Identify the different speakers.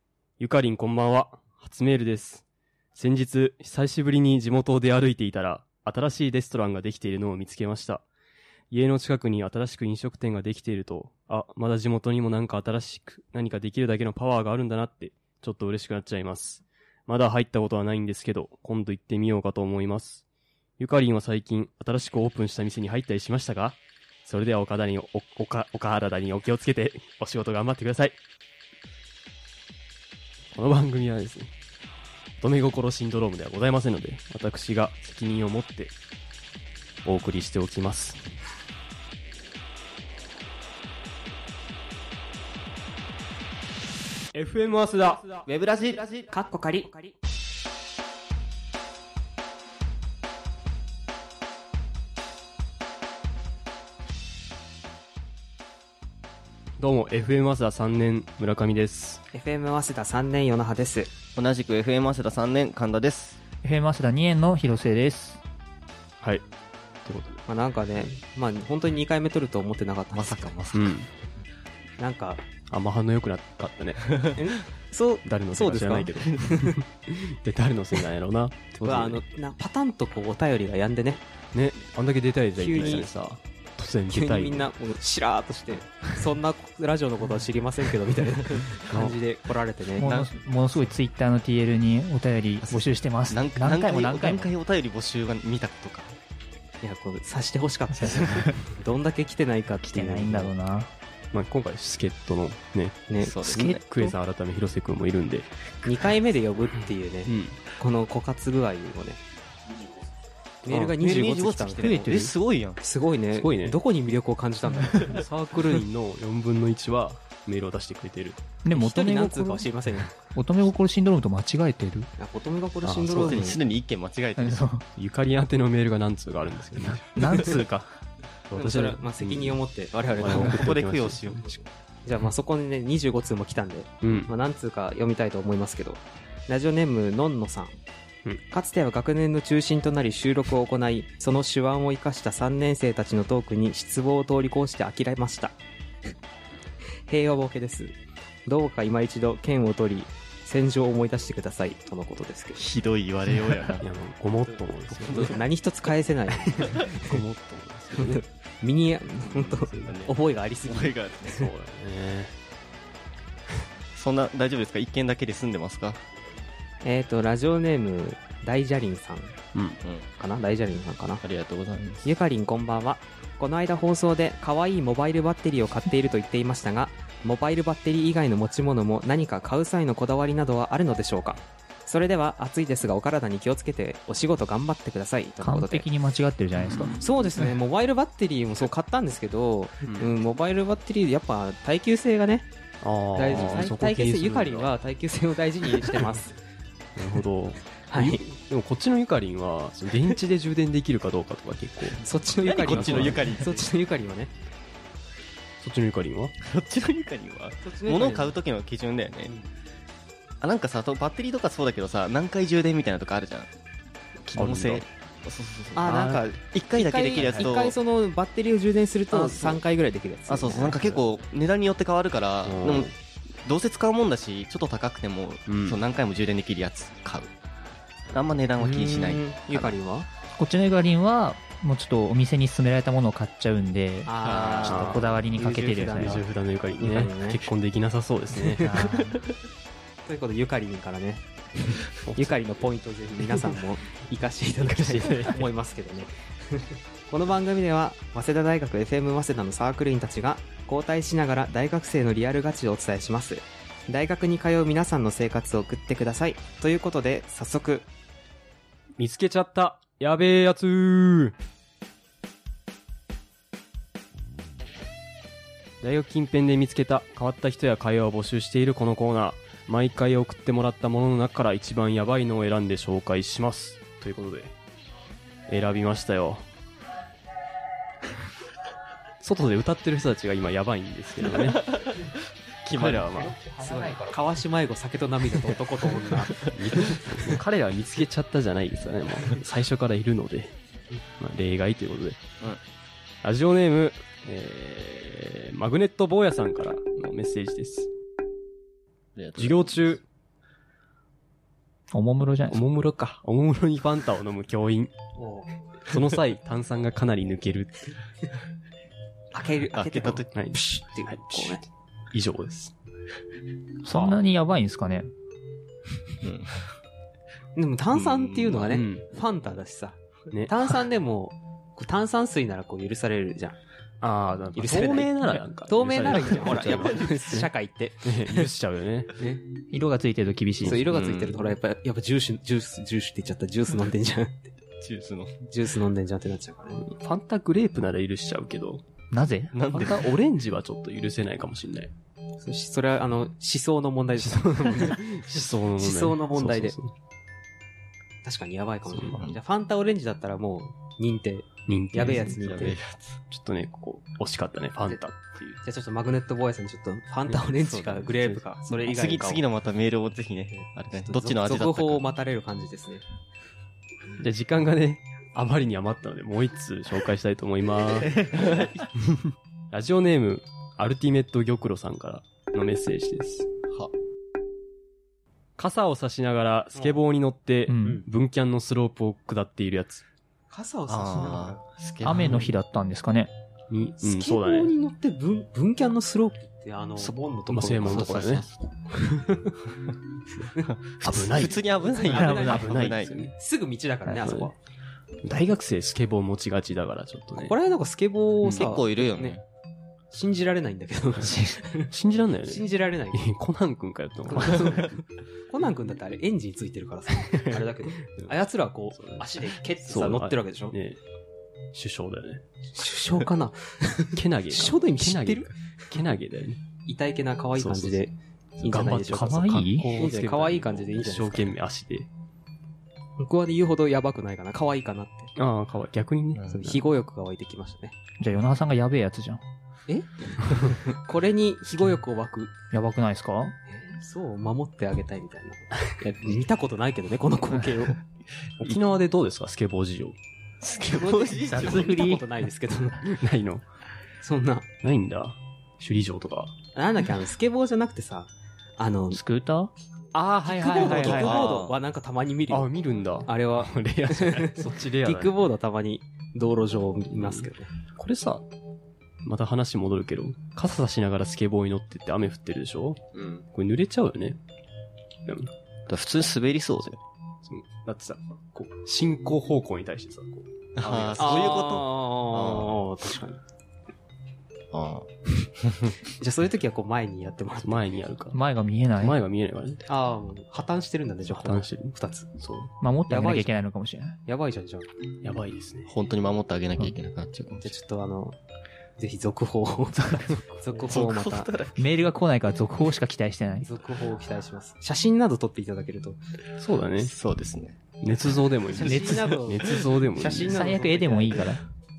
Speaker 1: ゆかりんこんばんは。初メールです。先日、久しぶりに地元を出歩いていたら、新しいレストランができているのを見つけました。家の近くに新しく飲食店ができていると、あ、まだ地元にもなんか新しく何かできるだけのパワーがあるんだなって、ちょっと嬉しくなっちゃいます。まだ入ったことはないんですけど、今度行ってみようかと思います。ゆかりんは最近、新しくオープンした店に入ったりしましたかそれでは岡田にお、おか、お体にお気をつけて、 お仕事頑張ってください。この番組はですね、乙女心シンドロームではございませんので、私が責任を持って、お送りしておきます。FM アスダ
Speaker 2: ウェブラジ、カッコ仮。
Speaker 1: どうも、FM アスダ3年、村上です。
Speaker 2: FM 早稲田3年与那覇です。
Speaker 3: 同じく FM 早稲田3年神田です。
Speaker 4: FM 早稲田2円の広瀬です。
Speaker 1: はい。ってことで。
Speaker 2: まあなんかね、まあ本当に2回目撮ると思ってなかったんですけど。
Speaker 3: まさ
Speaker 1: うん。
Speaker 2: なんか、
Speaker 1: あんま反応良くなかったね。
Speaker 2: そう、
Speaker 1: 誰のせいか知らないけど。で、誰のせいなんやろうな。ってことで
Speaker 2: あの、なパタンとこうお便りが止んでね、
Speaker 1: ね、あんだけ出たい出たいって言ってたのにさ、
Speaker 2: 急
Speaker 1: 突然
Speaker 2: 急
Speaker 1: 出たい
Speaker 2: にみんなこうしらーっとして、そんなラジオのことは知りませんけどみたいな感じで来られてね。
Speaker 4: ものものすごいツイッターの TL にお便り募集してます。
Speaker 3: 何
Speaker 4: 何
Speaker 3: 何
Speaker 4: 回
Speaker 3: 回
Speaker 4: も
Speaker 3: も
Speaker 4: 何
Speaker 3: 何
Speaker 4: 回
Speaker 3: 回
Speaker 4: も。
Speaker 3: お便り募集が見たことか。
Speaker 2: いや、こう、察してほしかったですよどんだけ来てないか来
Speaker 4: 来てないんだろうな。
Speaker 1: まあ、今回助っ人のね、
Speaker 2: ね、
Speaker 3: そうです
Speaker 2: 助
Speaker 3: ね
Speaker 2: っ人
Speaker 1: クエさん改め広瀬くんもいるんで、
Speaker 2: 2回目で呼ぶっていうね、
Speaker 1: ん、
Speaker 2: この枯渇具合をね、メールが
Speaker 3: あ
Speaker 2: 25つ来たの
Speaker 3: 25るえ、すごいやん。
Speaker 2: すごいね。
Speaker 1: すごいね
Speaker 2: どこに魅力を感じたんだろう。
Speaker 1: サークル員の4分の1はメールを出してくれてる。
Speaker 4: でも
Speaker 2: 一
Speaker 4: 乙
Speaker 2: 人
Speaker 4: 女
Speaker 2: 何通か
Speaker 4: 心
Speaker 2: は知りませんよ。
Speaker 4: 乙女心シンドロームと間違えてる
Speaker 2: あ乙女心
Speaker 3: あ
Speaker 2: シンドロ
Speaker 3: そうですねすで
Speaker 2: ーム。
Speaker 3: に一件間違えてる。
Speaker 4: そう
Speaker 1: ゆかり宛てのメールが何通かあるんですけどね。
Speaker 4: 何通か。
Speaker 2: でもそれはまあ責任を
Speaker 1: を。
Speaker 2: 持って我々
Speaker 1: 我々
Speaker 2: も
Speaker 1: も。
Speaker 3: ここで供養 しよう。
Speaker 2: じゃあまあそこにね、25通も来たんで、
Speaker 1: うん
Speaker 2: まあ、。何通か読みたいと思いますけど。ラジオネーム、のんのさん
Speaker 1: うん。
Speaker 2: かつては学年の中心となり収録を行い、その手腕を生かした3年生たちのトークに失望を通り越して呆れました。平和ボケです。どうか今一度剣を取り、戦場を思い出してください。とのこ とですけど。
Speaker 3: ひどい言われようやな。
Speaker 1: いや、もう、ごもっともですよ。
Speaker 2: 何一つ返せない。
Speaker 1: ごもっともですよね。
Speaker 2: ミニ、本当
Speaker 1: そうだね
Speaker 2: 覚えがありすぎ
Speaker 3: お
Speaker 2: る。
Speaker 3: 前が
Speaker 1: そうだね。
Speaker 3: そんな、大丈夫ですか一件だけで済んでますか
Speaker 2: えっと、ラジオネーム、大ジャリンさん
Speaker 1: うん。
Speaker 3: うん。
Speaker 2: かな大ジャリンさんかな
Speaker 3: ありがとうございます。
Speaker 2: ゆかりんこんばんは。この間放送で可愛いモバイルバッテリーを買っていると言っていましたが、モバイルバッテリー以外の持ち物も何か買う際のこだわりなどはあるのでしょうかそれでは暑いですがお体に気をつけてお仕事頑張ってください。とのこ
Speaker 4: 完
Speaker 2: とで
Speaker 4: 璧に間違ってるじゃないですか。
Speaker 2: そうです ね、モバイルバッテリーもそう買ったんですけど、うん、モバイルバッテリーやっぱ耐久性がね、
Speaker 1: あー
Speaker 2: 大事
Speaker 1: そこ
Speaker 2: 耐
Speaker 1: 気に
Speaker 2: 久
Speaker 1: す
Speaker 2: 性
Speaker 1: るんだ
Speaker 2: ゆかりんは耐久性を大事にしてます。
Speaker 1: なるほど。
Speaker 2: はい。
Speaker 1: でも、こっちのゆかりんは、その電池で充電できるかどうかとか結構、
Speaker 2: そっちのゆかりんは
Speaker 3: こっちのゆかりん
Speaker 2: そっちのゆかりんはね。
Speaker 1: そっちのゆかりんは
Speaker 3: そっちのゆかりは 物を買う時の基準だよね。あ、なんかさ、とバッテリーとかそうだけどさ、何回充電みたいなとかあるじゃん。機能
Speaker 1: ある
Speaker 3: 性
Speaker 1: んだ。
Speaker 3: そうそうそうそう。
Speaker 2: あ
Speaker 3: な
Speaker 2: な
Speaker 3: んか、一回だけできるやつと。
Speaker 2: 一回そのバッテリーを充電すると
Speaker 3: あそう
Speaker 2: 3回ぐらいできるやつ。
Speaker 3: あそうそうなんか結構値段によって変わるから
Speaker 1: う
Speaker 3: で
Speaker 1: ん
Speaker 3: もどうせ使うもんだしちょっと高くても、
Speaker 1: うん
Speaker 3: そう何回も充電できるやつ買うあんま値段は気にしないう
Speaker 2: ーんゆかりんは
Speaker 4: こっちのゆかりんは、もうちょっとお店に勧められたものを買っちゃうんで、ちょ
Speaker 2: あ
Speaker 1: ー
Speaker 4: っとこだわりに欠けてるよ
Speaker 2: 優
Speaker 4: ね
Speaker 1: 優。柔不断のゆかりん
Speaker 2: ゆか
Speaker 1: ね
Speaker 2: りんね。
Speaker 1: 結婚できなさそうですね。
Speaker 4: あー
Speaker 2: ということでゆかりんから ねゆかりのポイントをぜひ皆さんも生かしていただきたいと思いますけど ね この番組では早稲田大学 FM 早稲田のサークル員たちが交代しながら大学生のリアルガチをお伝えします大学に通う皆さんの生活を送ってくださいということで早速
Speaker 1: 見つけちゃったやべえやつー大学近辺で見つけた変わった人や会話を募集しているこのコーナー毎回送ってもらったものの中から一番やばいのを選んで紹介しますということで選びましたよ外で歌ってる人たちが今やばいんですけどね彼らはまあ
Speaker 2: すごい川島英語酒と涙と男と女
Speaker 1: 彼らは見つけちゃったじゃないですかね、もう最初からいるので、まあ、例外ということで、ラジオネーム、えーマグネット坊やさんからのメッセージです。授業中、
Speaker 4: おもむろじゃな
Speaker 1: お
Speaker 4: いですか。
Speaker 1: もむろか。おもむろにファンタを飲む教員。
Speaker 2: もう、
Speaker 1: その際、炭酸がかなり抜ける。
Speaker 2: 開ける、
Speaker 3: 開け
Speaker 2: てこ
Speaker 3: た
Speaker 2: う
Speaker 3: 時
Speaker 1: はい
Speaker 2: プ。シュっていう、こうね。
Speaker 1: 以上です。
Speaker 4: そんなにやばいんですかね。
Speaker 2: でも炭酸っていうのが
Speaker 1: う
Speaker 2: ね、
Speaker 1: ん。
Speaker 2: ファンタだしさ。
Speaker 1: ね。
Speaker 2: 炭酸でも、こう炭酸水ならこう許されるじゃん。
Speaker 1: ああ、なんか
Speaker 2: 許され
Speaker 1: 透
Speaker 2: ない
Speaker 1: 明ならなんか。
Speaker 2: 透明ならいい
Speaker 1: 許
Speaker 2: じ
Speaker 1: され
Speaker 2: ゃん。ほら、やっぱ
Speaker 1: ね
Speaker 2: り 社会って。
Speaker 1: 許しちゃうよね。
Speaker 2: ね。
Speaker 4: 色がついてると厳しい。
Speaker 2: そう、色がついてると、ほら、やっぱ、やっぱジュース、ジュース、ジュースって言っちゃった。ジュース飲んでんじゃん。
Speaker 3: ジュースの。
Speaker 2: ジュース飲んでんじゃんってなっちゃうからね。
Speaker 1: ファンタグレープなら許しちゃうけど、
Speaker 4: なぜ
Speaker 1: ファンタオレンジはちょっと許せないかもしれない。
Speaker 2: そしそれは、あの、思想の問題です。
Speaker 1: 思想の問題。
Speaker 2: 思想の問題で
Speaker 1: そうそう
Speaker 2: 確かにやばいかもしれ
Speaker 1: そ
Speaker 2: な
Speaker 1: う
Speaker 2: い。じゃあファンタオレンジだったらもう、認定。じ
Speaker 1: そう認定
Speaker 2: やべえやつ認定
Speaker 1: やべえやつ。ちょっとね、ここ、惜しか ったね、ファンタっていう。
Speaker 2: ゃあちょっとマグネットボーイさん、ちょっと、ファンタオレンジか、グレープか、それ以外
Speaker 3: 次、
Speaker 2: かを
Speaker 3: 次のまたメールをぜひね、あれね、どっちの味だった
Speaker 2: 続
Speaker 3: か。
Speaker 2: 報を待たれる感じですね。
Speaker 1: じゃあ時間がね、あまりに余ったので、もう一通紹介したいと思い ます。ラジオネーム、アルティメット玉露さんからのメッセージです。
Speaker 3: は
Speaker 1: 傘を差しながらスケボーに乗って
Speaker 4: う、
Speaker 2: うん
Speaker 4: ん。
Speaker 1: 文キャンのスロープを下っているやつ
Speaker 2: 傘を差しな
Speaker 3: あ
Speaker 2: が
Speaker 3: あ、スケボー
Speaker 4: 雨の日だったんですかね。
Speaker 1: に、
Speaker 2: ら、スケ
Speaker 1: そう
Speaker 2: ボ
Speaker 1: だ
Speaker 2: ー
Speaker 1: ね。
Speaker 2: に乗って、文、文キャンのスロープって、あの、
Speaker 3: そ
Speaker 2: ボンの
Speaker 1: まあ、正門のとこだね。危ない
Speaker 3: 普通に危ない。
Speaker 2: 危ない
Speaker 1: 危ないですよね。
Speaker 2: すぐ道だからね、あそこは。
Speaker 1: 大学生スケボー持ちがちだから、ちょっと
Speaker 2: こ
Speaker 1: ね
Speaker 2: こ。ら辺なんかスケボーを
Speaker 3: 結
Speaker 2: さ、
Speaker 3: 構いるよね。
Speaker 2: 信じられないんだけど、
Speaker 1: 信じらんないよ
Speaker 2: 信
Speaker 1: ね。
Speaker 2: じられない。
Speaker 1: コナン君かよって思う。
Speaker 2: コナン君だってあれエンジンついてるからさ、あれだけど、あやつらはこう、足で蹴って
Speaker 1: そ
Speaker 2: さ、
Speaker 1: う
Speaker 2: 乗ってるわけでしょ
Speaker 1: ね首相だよね。
Speaker 2: 首相かな
Speaker 1: けなげ。
Speaker 2: 首相の意味知ってる
Speaker 1: けなげだよね。
Speaker 2: 痛いけな可愛い感じで、いいんじゃ
Speaker 1: 頑
Speaker 2: な
Speaker 1: 張っ
Speaker 2: い
Speaker 1: て
Speaker 2: でしょうか。
Speaker 4: 可愛い
Speaker 2: いいんじゃない可愛い感じでいいんじゃ
Speaker 1: 一
Speaker 2: ない
Speaker 1: 生
Speaker 2: ですか
Speaker 1: 懸命足で。
Speaker 2: 僕は言うほどやばくないかな。可愛いかなって。
Speaker 1: ああ、かわいい。逆にね。
Speaker 3: うん
Speaker 2: そう非語欲が湧いてきましたね。
Speaker 4: じゃあ、与那さんがやべえやつじゃん。
Speaker 2: これに非語欲を湧く。
Speaker 4: やばくないですか
Speaker 2: えそう、守ってあげたいみたい な。いや見たことないけどね、この光 景を。
Speaker 1: 沖縄でどうですかスケボー事情。
Speaker 2: スケ
Speaker 3: ボー事情
Speaker 2: 見たことないですけど、
Speaker 1: ないの
Speaker 2: そんな。
Speaker 1: ないんだ。首里城とか。
Speaker 2: なんだっけ、あの、スケボーじゃなくてさ、あの、
Speaker 4: スクーター
Speaker 2: ああ、はい
Speaker 4: はいはいはい
Speaker 2: キックボード、キックボードはなんかたまに見る
Speaker 1: ああ、
Speaker 2: よ。
Speaker 1: 見るんだ。
Speaker 2: あれは、
Speaker 1: レアじゃ ない。そっちレ
Speaker 2: キ
Speaker 1: アだ、
Speaker 2: ッ
Speaker 1: ね。
Speaker 2: クボードはたまに道路上を見ますけどね。
Speaker 1: これさ、また話戻るけど、傘差しながらスケボーに乗ってって雨降ってるでしょ
Speaker 3: うん。
Speaker 1: これ濡れちゃうよね。でも
Speaker 3: 普通に滑りそうだよ。
Speaker 1: そのだってさ、こう、進行方向に対してさ、こう
Speaker 3: ああ、
Speaker 1: あー
Speaker 3: そういうこ
Speaker 2: こああ、確かに。
Speaker 3: とああ。
Speaker 2: じゃあそういう時はこう前にやってもらって。
Speaker 1: 前にやるか。
Speaker 4: 前が見えない。
Speaker 1: 前が見えないからね。
Speaker 2: ああ、もう破綻してるんだね、じゃあ。
Speaker 1: 破綻してる。
Speaker 2: 二つ。
Speaker 1: そう。
Speaker 4: 守ってあげなきゃいけないのかもしれない。
Speaker 2: やばいじゃん、じゃあ。じ
Speaker 1: やばいですね。
Speaker 3: 本当に守ってあげなきゃいけなくなっちゃうかも
Speaker 2: ゃあ
Speaker 3: し
Speaker 2: ちょっとあの、ぜひ 続報を。続報をまた。
Speaker 4: メールが来ないから続報しか期待してない。
Speaker 2: 続報を期待します。写真など撮っていただけると。
Speaker 1: そうだ
Speaker 3: れない。
Speaker 1: ね。
Speaker 3: そうですね。
Speaker 1: 捏造でもいい。
Speaker 2: 写真など
Speaker 1: 捏造でもいい。
Speaker 2: 写真など
Speaker 4: 最悪絵でもいいから。